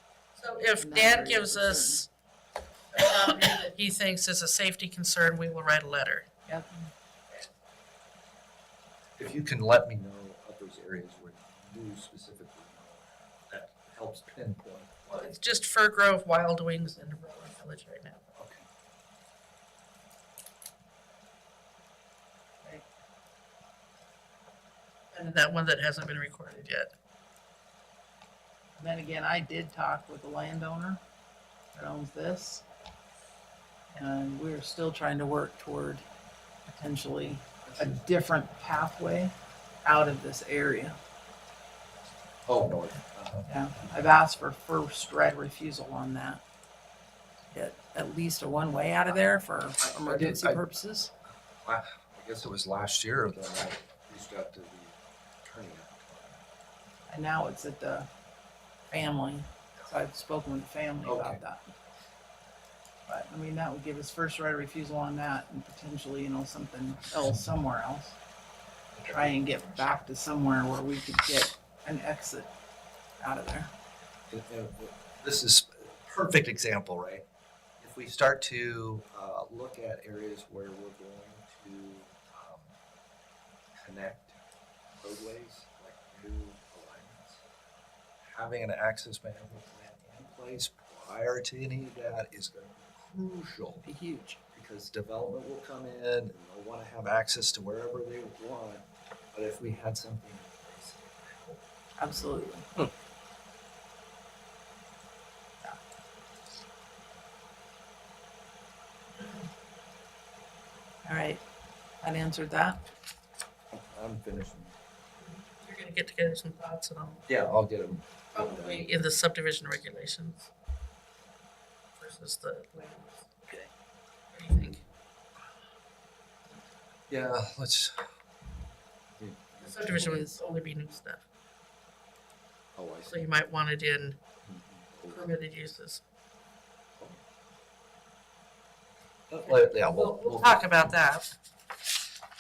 So Not if very Dad gives us a property that he thinks is a safety concern, we will write a letter. Yep. If you can let me know of those areas where you specifically know, that helps pinpoint what. It's just Fir Grove, Wild Wings, and Aurora Village right now. Okay. And that one that hasn't been recorded yet. And Then again, I did talk with the landowner that owns this. And we're still trying to work toward potentially a different pathway out of this area. Oh, north. Uh-huh. Yeah, I've asked for first right refusal on that. At, at least a one-way out of there for emergency I- purposes. Wow, I guess it was last year that I reached out to the attorney. And now it's at the family, so I've spoken with the family Okay. about that. But, I mean, that would give us first right of refusal on that and potentially, you know, something else somewhere else. Try and get back to somewhere where we could get an exit out of there. And- and This is a perfect example, right? If we start to uh, look at areas where we're going to um, connect roadways, like new alignments, having an access management plan in place prior to any of that is going to be crucial Be huge. because development will come in and they'll want to have access to wherever they want. But if we had something in place, Absolutely. All right, that answered that. I'm finishing. You're gonna get together some thoughts on Yeah, I'll get them. probably in the subdivision regulations versus the land. Okay. What do you think? Yeah, let's. The Subdivision would only be new stuff, Oh, I so see. you might want it in permitted uses. Uh, well, Yeah, we'll, We'll, we'll. we'll talk about that.